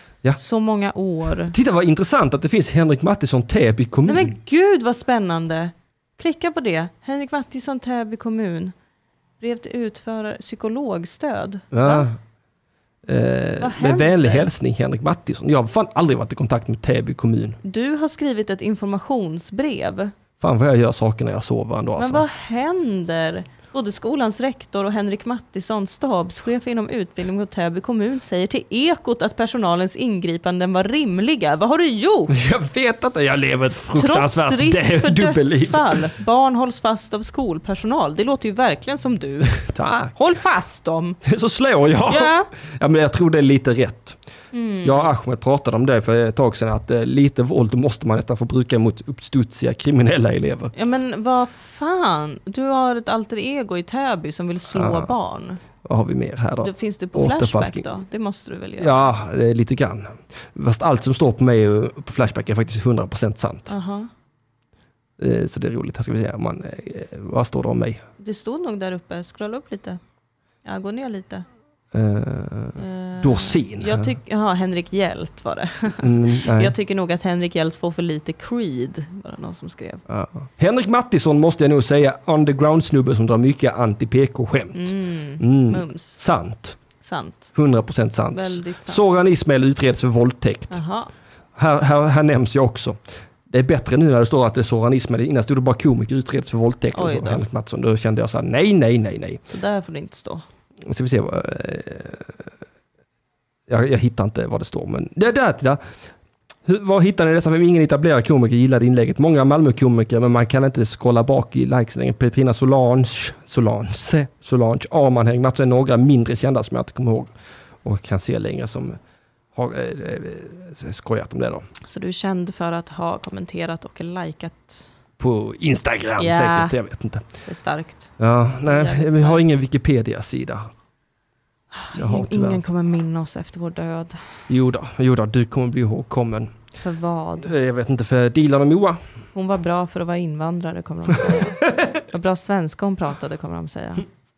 Ja. Så många år. Titta vad intressant att det finns Henrik Mattisson, Täby kommun. Nej men gud vad spännande! Klicka på det. Henrik Mattisson, Täby kommun. Brev till utförare, psykologstöd. Ja. Va? Vad Eh, med händer? vänlig hälsning Henrik Mattisson. Jag har fan aldrig varit i kontakt med Täby kommun. Du har skrivit ett informationsbrev. Fan vad jag gör saker när jag sover ändå alltså. Men vad händer? Både skolans rektor och Henrik Mattisson, stabschef inom utbildning på Täby kommun, säger till Ekot att personalens ingripanden var rimliga. Vad har du gjort? Jag vet inte, jag lever ett Trots fruktansvärt risk dä- för dubbelliv. dödsfall. Barn hålls fast av skolpersonal. Det låter ju verkligen som du. Tack. Håll fast dem! Så slår jag. Ja. Mm. Ja, men jag tror det är lite rätt. Jag och Ahmed pratade om det för ett tag sedan att eh, lite våld måste man nästan få bruka mot uppstudsiga kriminella elever. Ja men vad fan, du har ett alter ego i Täby som vill slå Ja. barn. Vad har vi mer här då? Då finns du på Återfalsk- Flashback då? Det måste du väl göra? Ja, det är lite grann. Fast allt som står på mig eh, på Flashback är faktiskt 100% sant. Aha. Eh, Så det är roligt. Här ska vi se. om Man, eh, vad står det om mig? Det stod nog där uppe, scrolla upp lite. Ja, gå ner lite. Eh, Eh, Dorsin. Jag tycker, ja Henrik Hjält var det. Mm, nej. Jag tycker nog att Henrik Hjält får för lite creed, var det någon som skrev. Ja. Henrik Mattisson måste jag nog säga. Underground-snubbe som drar mycket anti-PK-skämt. Mm. Mm. Mums, Sant. sant. 100% sant. Väldigt sant. Soran Ismail utreds för våldtäkt. Jaha. Här, här, här nämns jag också. Det är bättre nu när det står att det är Soran Ismail. Innan stod det bara komiker utreds för våldtäkt. och Oj så då. Henrik Mattisson. Då kände jag så här, nej, nej, nej, nej. Så där får det inte stå. Nu ska vi se. vad, eh, Jag, jag hittar inte vad det står, men det där, titta. Hur, var hittar ni dessa? Ingen etablerad komiker gillade inlägget. Många Malmö-komiker, men man kan inte scrolla bak i likeslängden. Petrina Solange, Solange, Solange, Arman Hängmattsson är några mindre kända som jag inte kommer ihåg och kan se längre som har eh, eh, skojat om det då. Så du är känd för att ha kommenterat och likat. På Instagram Ja. säkert, jag vet inte. Det är starkt. Ja, nej, Jävligt vi har starkt. ingen Wikipedia-sida. Jag har Ingen tyvärr. kommer minna oss efter vår död. Jo då, jo då, du kommer bli ihågkommen. För vad? Eh, Jag vet inte, för Dilan och Moa. Hon var bra för att vara invandrare, kommer de säga. Vad bra svenska hon pratade, kommer de säga.